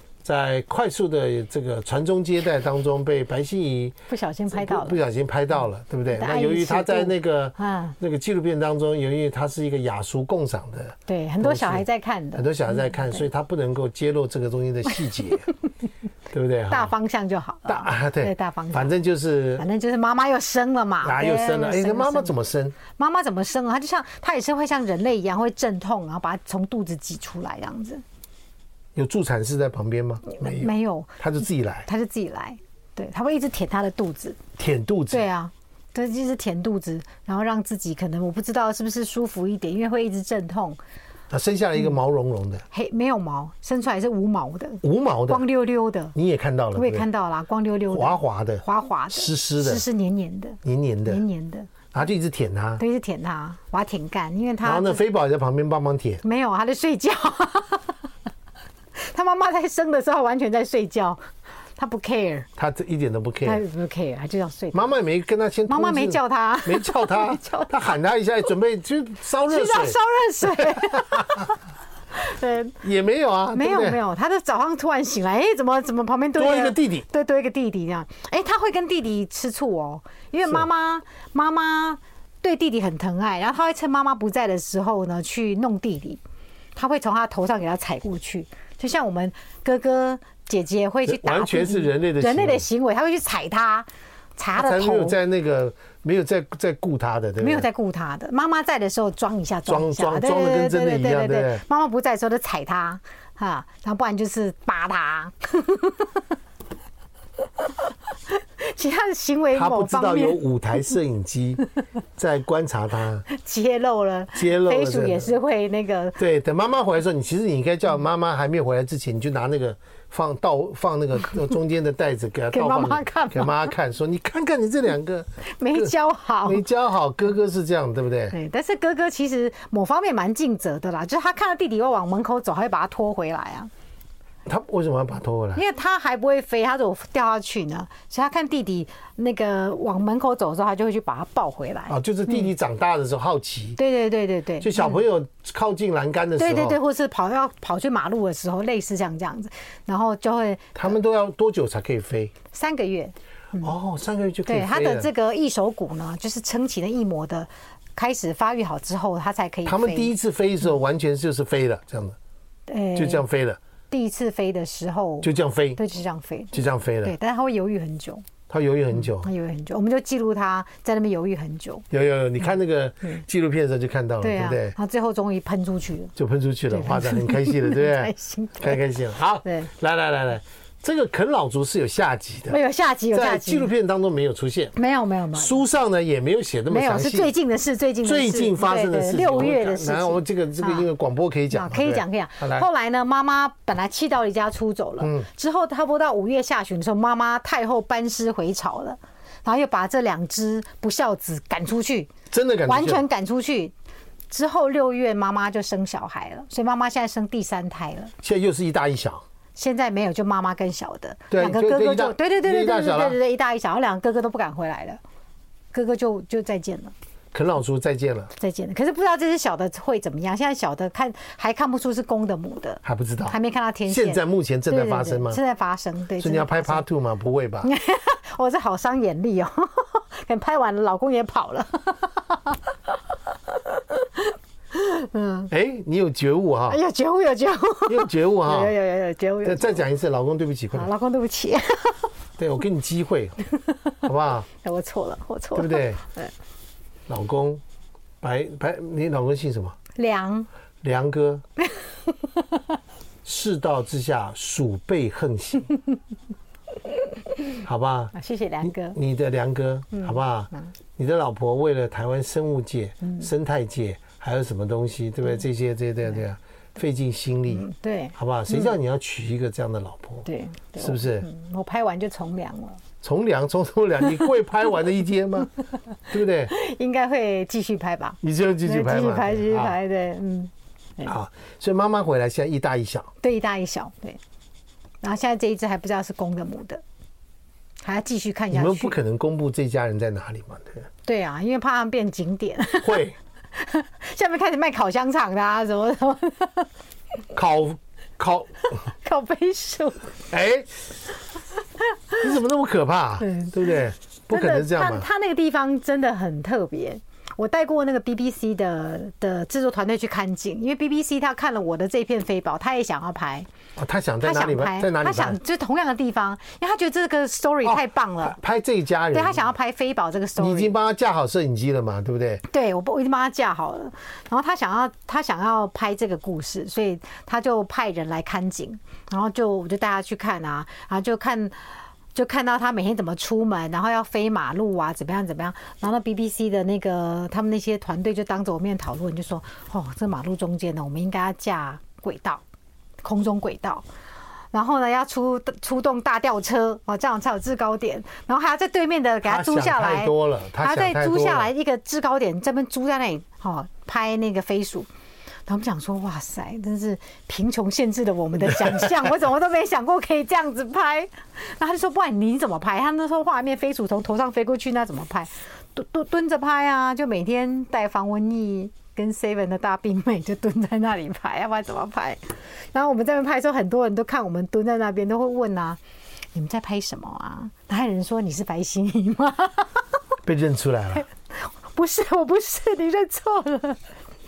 在快速的这个传宗接代当中被白心怡不小心拍到不了，小心拍到了，对不对？但那由于他在那个嗯那个纪录片当中，由于他是一个雅俗共赏的对，很多小孩在看很的，多小孩在嗯看，所以他不能够揭露这个东西的细节， 对不对？哈大方向就好了，大 啊，对，对大方向。反正就是反正就是妈妈又生了嘛，啊，又生了。哎，那妈妈么怎么生？妈妈怎么生啊？她就像她也是会像人类一样会阵痛，然后把它从肚子挤出来这样子。有助产士在旁边吗？没有，没有，他就自己来她就自己来，对，她会一直舔她的肚子，舔肚子对。啊，对，就是填肚子，然后让自己可能我不知道是不是舒服一点，因为会一直阵痛，啊，生下来一嗯个毛茸茸的，黑没有毛，生出来是无毛的，无毛的光，溜溜的，你也看到了，我也对不对看到啦，光溜溜的，滑滑的，滑滑的，湿湿的湿湿黏黏的，黏黏的黏。黏的，然后就一直舔它，对，一直舔它，把它舔干，因为它然后呢，飞宝也在旁边帮忙舔。没有，他在睡觉。 他妈妈在生的时候完全在睡觉，他不 care，他这一点都不他 care，不 care，他就要睡。妈妈也没跟他先通知，妈妈没叫他没叫 他，他喊他一下，准备去烧热去烧水，烧热水。 对，也没有啊，没有对不对没，有，他就早上突然醒来，哎、怎么怎么旁边多多一个弟弟对，多一个弟弟这样。哎、他会跟弟弟吃醋哦，因为妈妈妈妈对弟弟很疼爱，然后他会趁妈妈不在的时候呢去弄弟弟，他会从他头上给他踩过去，就像我们哥哥姐姐会去打弟弟，完全是人类的人类行为的行为，他会去踩他，踩他他的没头有。在那个没有在在顾他的，对不对？没有在顾他的，妈妈在的时候装一下，一下，装对装装得跟真的对对一样对对对不对对。妈妈不在的时候就踩他，哈，然后不然就是扒他。 其他的行为他某不知方道有面五台摄影机 在观察他。揭露了，揭露了飞这鼠个也是会 那个对，等妈妈回来的时候，你其实你应该叫妈妈还没有回来之前，你就拿那个放倒放那个 呃中间的袋子给她给倒放妈妈里看吗给妈妈看，说你看看你这两 个没教好。没教好，哥哥是这样，对不对？哦对，但是哥哥其实某方面蛮尽责的啦，就是他看到弟弟要往门口走，还会把他拖回来啊，他为什么要把他拖回来？因为他还不会飞，他如果掉下去呢，所以他看弟弟那个往门口走的时候，他就会去把他抱回来。啊，就是弟弟长大的时候好奇，对对对对对，就小朋友靠近栏杆的时候，嗯对对对，或是跑要跑去马路的时候，类似像这样子，然后就会他们都要多久才可以飞？三个月，哦，三个月就可以嗯对飞他的了。这个翼手骨呢，就是撑起了翼膜的开始发育好之后，它才可以飞。他们第一次飞的时候，完全就是飞了，这样的，呃就这样飞了，第一次飞的时候，就这啊样飞，对，就这样飞。就这样飞对，嗯了。但是他会犹豫很久，他犹豫很久他，犹豫很久，我们就记录他在那边犹豫很久，有有有，你看那个纪录片的时候就看到了，嗯哦对对啊，不对然？后最后终于喷出去了，就喷出去了，对哇塞，很开心了，对不对？哎开心开开心了。好，对来来来来，这个啃老族是有下集的，没有下集，有下在纪集录，片当中没有出现，没有没有没有书上呢也没有写那么没详有，是细。最近的事，最近的事最近发生的对事情，对六月的事情。然后我们这个这个啊因为广播可以讲啊嘛，，可以对讲，可以好讲。来嗯后来呢，妈妈本来气到离家出走了，之后差不多到五月下旬的时候，妈妈太后班师回朝了，然后又把这两只不孝子赶出去，真的感觉完全赶出去。之后六月妈妈就生小孩了，所以妈妈现在生第三胎了。现在又是一大一小，现在没有，就妈妈跟小的对两个就哥就哥一大就对对对就一对对大对小对啦对对一大一小，然后两个哥哥都不敢回来了，哥哥就就再见了。啃老族再见了，再见了，可是不知道这只小的会怎么样。现在小的看还看不出是公的母的，还不知道，还没看到天哦线。现在目前正在对发生吗对对？正在发生，嗯对。所以你要拍正在发 Part Two 吗？不会吧？生？ 哦，这好伤眼力哦，等拍完了，老公也跑了。哦嗯哎，你有觉悟哈 哎，呦，觉悟有觉悟， 你有觉悟啊哈有。有有有觉悟有再觉再讲一次，老公，对不起，快悟。点，老公，对不起， 对我给你机会，好不好？哎我错了，我错对了。不对对？老公，白白，你老公姓什么？梁梁 哥。世道之下，鼠辈横 行，好吧？啊，谢谢梁哥。你的梁哥，嗯好不好？你的老婆为了台湾生物界、嗯生态界，还有什么东西，对不对？这些，这些，对对啊，费尽心力，对好不好？谁叫你要娶一个这样的老婆？嗯对，对是不是？嗯我拍完就从良了，从良，从头良，你会拍完的一天 吗？对不对？应该会继续拍吧？你就继续拍继续嘛，拍，继续拍，对，嗯，啊。好，所以妈妈回来，现在一大一小，对，一大一小，对。然后现在这一只还不知道是公的母的，还要继续看你下们去不。可能公布这家人在哪里嘛？对不对啊，因为怕它们变景点。对，会下面开始卖烤香肠的啊，什么什么 考考，烤飞鼠，哎，你怎么那么可怕？啊对对不对？不可能这样真的嘛他。他那个地方真的很特别。我带过那个 BBC 的的制作团队去看景，因为 BBC 他看了我的这片飞宝，他也想要拍，哦，他想在他哪想里拍，拍？在哪里他拍想？就是同样的地方，因为他觉得这个 story 哦太棒了，拍拍这一家人。对他想要拍飞宝这个你已经 story。帮他架好摄影机了嘛？对不对？对，我我已经帮他架好了，然后他想要他想要拍这个故事，所以他就派人来看景，然后就我就带他去看啊，然后就看就看到他每天怎么出门，然后要飞马路啊，怎么样怎么样，然后那 BBC 的那个他们那些团队就当着我面讨论，就说哦，这马路中间呢，我们应该要架轨道，空中轨道。然后呢要出出动大吊车哦，这样才有制高点，然后还要在对面的给它租下想来，太多了，他然后想再太租多下了来一个制高点，这边租在那里，好、哦、拍那个飞鼠。然后我们想说，哇塞，真是贫穷限制了我们的想象，我怎么都没想过可以这样子拍。然后他就说，不然你怎么拍？他那时候画面飞鼠从头上飞过去，那怎么拍？蹲蹲蹲着拍啊，就每天带防蚊液跟 Seven 的大冰妹就蹲在那里拍，要不然怎么拍？然后我们在那边拍的时候，很多人都看我们蹲在那边，都会问啊，你们在拍什么啊？然后还有人说你是白心怡吗？被认出来 了。不是，我不是，你认错了。